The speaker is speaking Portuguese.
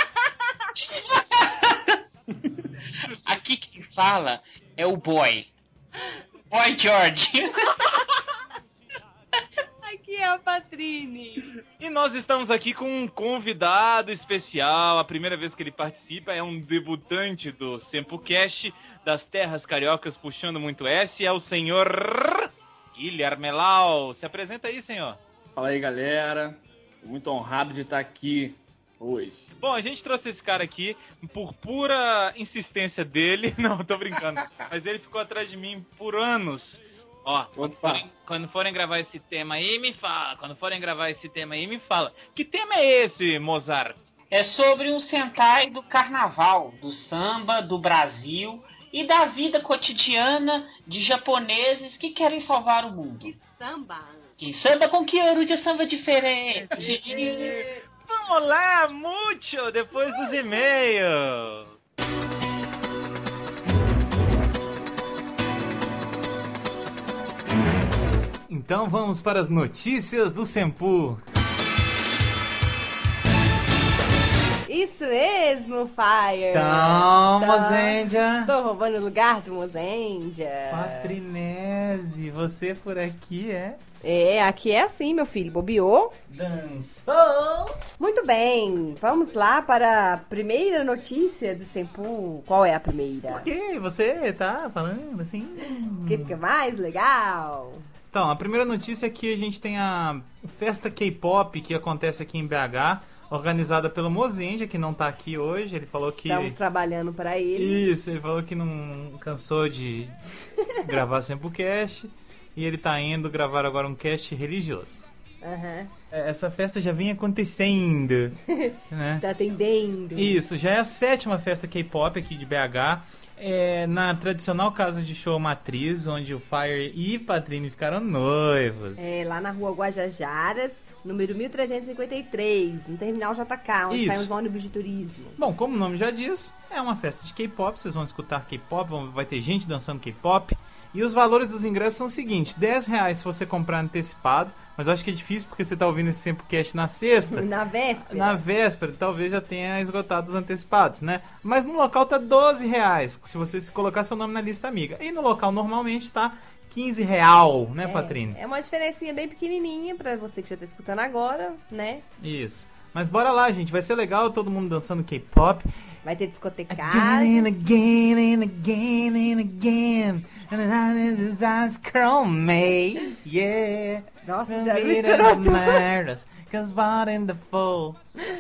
aqui quem fala é o boy. Boy George. Aqui é a Patrine. E nós estamos aqui com um convidado especial. A primeira vez que ele participa é um debutante do Sempocast das Terras Cariocas, puxando muito S. É o senhor Guilherme Lau. Se apresenta aí, senhor. Fala aí, galera. Tô muito honrado de estar aqui hoje. Bom, a gente trouxe esse cara aqui por pura insistência dele. Não, tô brincando. Mas ele ficou atrás de mim por anos. Ó, quando Opa. forem, quando forem gravar esse tema aí, me fala. Quando forem gravar esse tema aí, me fala. Que tema é esse, Mozart? É sobre um Sentai do carnaval, do samba, do Brasil e da vida cotidiana de japoneses que querem salvar o mundo. Que samba. Quem samba com que ouro de samba diferente. Vamos lá, muito depois dos e-mails. Então vamos para as notícias do Sempu. Isso mesmo, Fire. Tá. Então, Mozendia. Estou roubando o lugar do Mozendia. Patrinese, você por aqui é? É, aqui é assim, meu filho. Bobeou. Dançou! Muito bem, vamos lá para a primeira notícia do Sempu. Qual é a primeira? Que você tá falando assim? Que fica mais legal. Então, a primeira notícia é que a gente tem a festa K-pop que acontece aqui em BH, organizada pelo Mozendia, que não tá aqui hoje. Ele falou que. Estamos trabalhando para ele. Isso, ele falou que não cansou de gravar sempre o cast. E ele tá indo gravar agora um cast religioso. Aham. É, Essa festa já vem acontecendo, né? Tá atendendo. Isso, já é a sétima festa K-pop aqui de BH. É, na tradicional casa de show matriz, onde o Fire e Patrine ficaram noivos. É, lá na rua Guajajaras, número 1353, no terminal JK, onde Isso. saem os ônibus de turismo. Bom, como o nome já diz, é uma festa de K-pop, vocês vão escutar K-pop, vão- vai ter gente dançando K-pop. E os valores dos ingressos são os seguintes: 10 reais se você comprar antecipado, mas eu acho que é difícil porque você tá ouvindo esse Sempocast na sexta. Na véspera. Na véspera, talvez já tenha esgotado os antecipados, né? Mas no local tá 12 reais, se você se colocar seu nome na lista amiga. E no local normalmente tá 15 real, né, Patrine? É uma diferencinha bem pequenininha pra você que já tá escutando agora, né? Isso. Mas bora lá, gente, vai ser legal todo mundo dançando K-pop. Vai ter Ah, Again and discotecagem. again and again and again. And I is as chrome May. Yeah. Nossa, And já beat misturou the tudo. matters, Cause what in the fall.